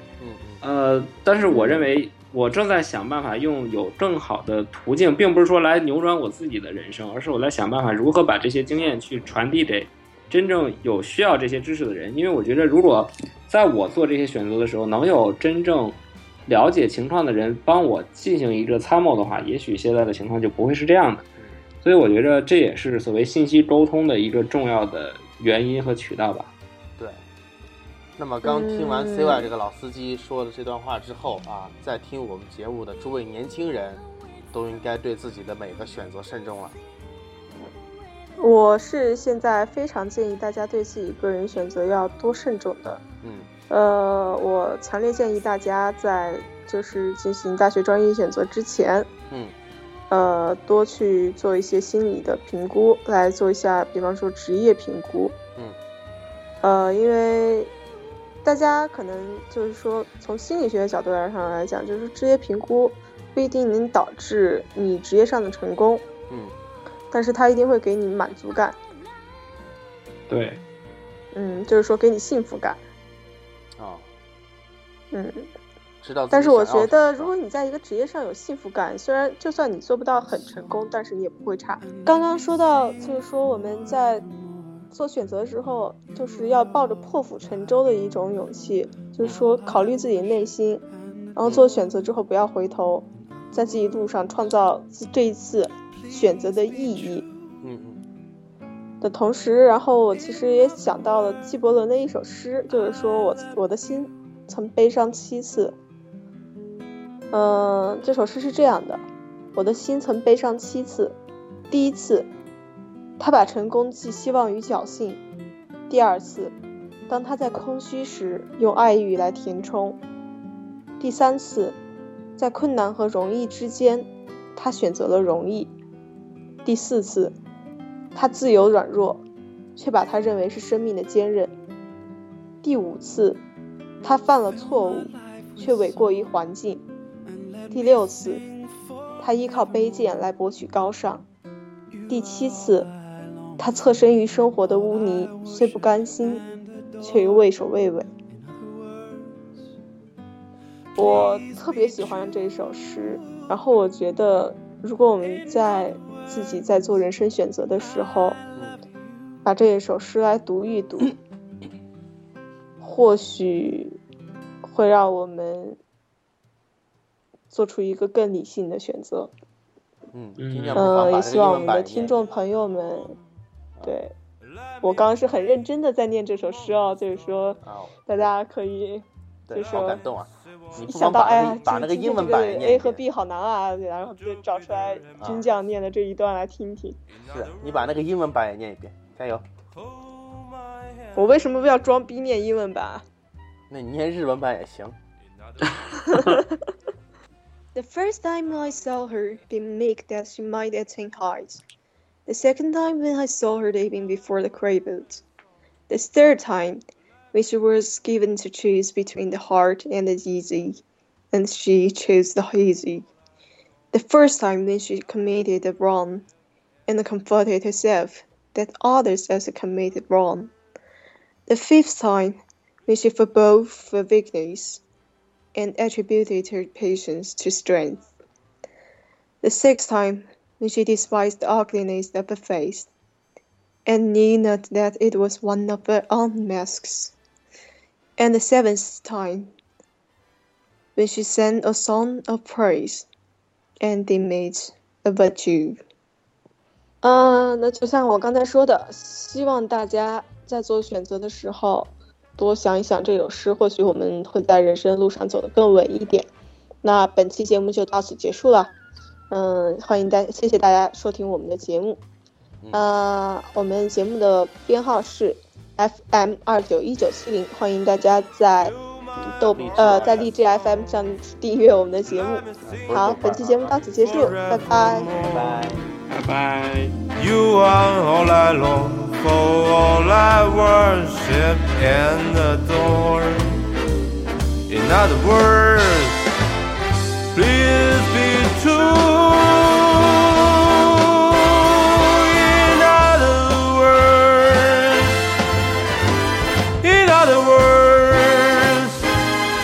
嗯呃，但是我认为我正在想办法用有更好的途径，并不是说来扭转我自己的人生，而是我在想办法如何把这些经验去传递给真正有需要这些知识的人。因为我觉得，如果在我做这些选择的时候，能有真正了解情况的人帮我进行一个参谋的话，也许现在的情况就不会是这样的。所以我觉着这也是所谓信息沟通的一个重要的原因和渠道吧。对。那么刚听完嗯 CY 这个老司机说的这段话之后啊，在听我们节目的诸位年轻人，都应该对自己的每个选择慎重了。我是现在非常建议大家对自己个人选择要多慎重的。嗯呃，我强烈建议大家在就是进行大学专业选择之前，嗯呃，多去做一些心理的评估，来做一下，比方说职业评估。嗯。呃，因为大家可能就是说，从心理学的角度来上来讲，就是职业评估不一定能导致你职业上的成功，嗯但是它一定会给你满足感，对，嗯，就是说给你幸福感，啊、嗯。知道自己想要什么。但是我觉得，如果你在一个职业上有幸福感，虽然就算你做不到很成功，但是你也不会差。刚刚说到，就是说我们在做选择的时候，就是要抱着破釜沉舟的一种勇气，就是说考虑自己的内心，然后做选择之后不要回头，在自己路上创造自这一次选择的意义嗯嗯的同时，然后我其实也想到了纪伯伦的一首诗，就是说我我的心曾悲伤七次。嗯、这首诗是这样的：我的心曾悲伤七次。第一次，他把成功寄希望于侥幸；第二次，当他在空虚时用爱欲来填充；第三次，在困难和容易之间，他选择了容易；第四次，他自由软弱，却把它认为是生命的坚韧。第五次，他犯了错误，却诿过于环境。第六次，他依靠卑贱来博取高尚。第七次，他侧身于生活的污泥，虽不甘心，却又畏首畏尾。我特别喜欢这首诗，然后我觉得，如果我们在自己在做人生选择的时候，嗯把这一首诗来读一读，或许会让我们做出一个更理性的选择。嗯，嗯今天不妨嗯，把也这希个望英我文们版的也听众朋友们，对我刚刚是很认真的在念这首诗哦，就是说啊，大家可以对，就好是感动啊！你一不想妨到把哎那个呀，把这那个今英天文这个版也念一 A 和遍 B 好难啊，然后就找出来啊军将念的这一段来听听。是你把那个英文版也念一遍，加油！我为什么要装逼念英文版？那你念日文版也行。 The first time I saw her, they make that she might attain heights. The second time when I saw her the evening before the cradled. The third time, when she was given to choose between the hard and the easy, and she chose the easy. The first time when she committed a wrong, and comforted herself that others also committed wrong. The fifth time, when she forbore for weakness and attributed her patience to strength. The sixth time, when she despised the ugliness of her face, and knew not that it was one of her own masks. And the seventh time, when she sang a song of praise, and they made a virtue. 嗯，那就像我刚才说的，希望大家在做选择的时候，多想一想这首诗，或许我们会在人生路上走得更稳一点。那本期节目就到此结束了，嗯，欢迎大，谢谢大家收听我们的节目。呃，我们节目的编号是 FM 二九一九七零，欢迎大家在豆呃在荔枝 FM 上订阅我们的节目。好，本期节目到此结束，拜拜。拜拜。拜拜。 You are all I long for, all I worship and adore. In other words,